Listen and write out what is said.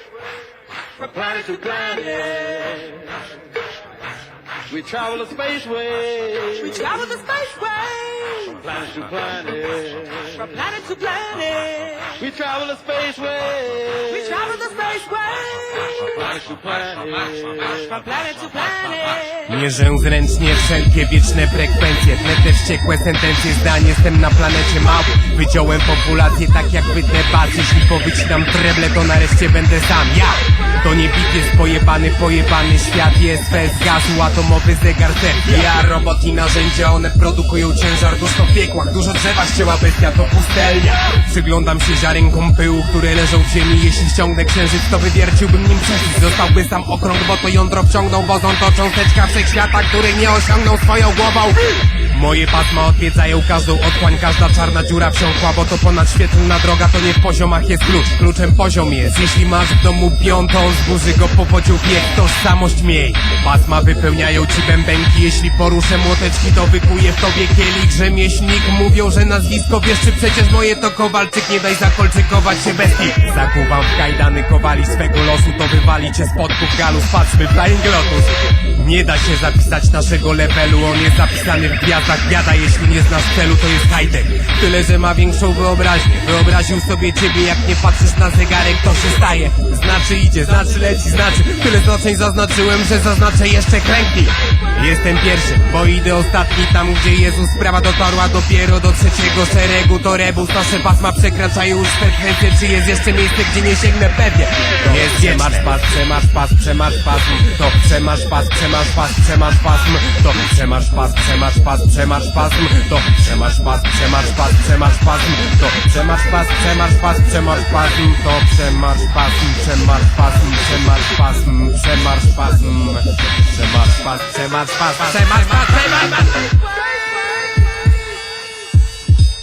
planet to planet. We travel the space way. We travel the space way, planet to planet. From planet to planet. We travel the space way. We travel the space way, planet to planet. from planet to planet. Mierzę zręcznie wszelkie wieczne frekwencje Tle te wściekłe sentencje zdań Jestem na planecie małp Wyciąłem populację tak jak wytnę bas Jeśli powycinam treble to nareszcie będę sam Ja! To nie bit jest pojebany, pojebany świat Jest fez gazu, atomowy zegar set Ja, robot i narzędzia, one produkują ciężar Dusz to w piekłach, dużo drzewa ścięła bestia To pustelnia Przyglądam się ziarenkom pyłu, które leżą w ziemi. Jeśli ściągnę księżyc, to wywierciłbym nim prześwit Zostałby sam okrąg, bo to jądro wciągnął Bozon to cząsteczka wszechświata, który nie osiągnął swoją głową Moje pasma odwiedzają każdą otchłań Każda czarna dziura wsiąkła, bo to ponad świetlna droga To nie w poziomach jest klucz, kluczem poziom jest. Jeśli masz w domu piątą, zburzy go po pociąg wiek Tożsamość miej. Pasma wypełniają ci bębenki Jeśli poruszę młoteczki, to wykuje w tobie kielich Rzemieślnik mówią, że nazwisko wiesz Czy przecież moje to Kowalczyk Nie daj zakolczykować się bestii. Zakuwam w kajdany kowali swego losu To wywali cię spod galu Patrzmy Flying Lotus nie da się zapisać naszego levelu On jest zapisany w gwiazdach Biada jeśli nie znasz celu to jest high-tech. Tyle, że ma większą wyobraźnię. Wyobraził sobie ciebie jak nie patrzysz na zegarek To się staje. Znaczy idzie, znaczy leci, znaczy. Tyle znaczeń zaznaczyłem, że zaznaczę jeszcze klęknij Jestem pierwszy, bo idę ostatni. Tam gdzie Jezus sprawa dotarła dopiero do trzeciego szeregu. To rebus, nasze pasma przekraczają już frekwencję Czy jest jeszcze miejsce gdzie nie sięgnę? Pewnie. Jest przemarsz pas, przemarsz pas, przemarsz pasm. To przemarsz pas, przemarsz pas, przemarsz pasm. To przemarsz pas, przemarsz pas, To przemarsz pas, Przemaszpazm to przemaszpazm, przemaszpazm, przemaszpazm to przemaszpazm, przemaszpazm, przemaszpazm to przemaszpazm, przemaszpazm, przemaszpazm, przemaszpazm, przemaszpazm, przemaszpazm, przemaszpazm, przemaszpazm.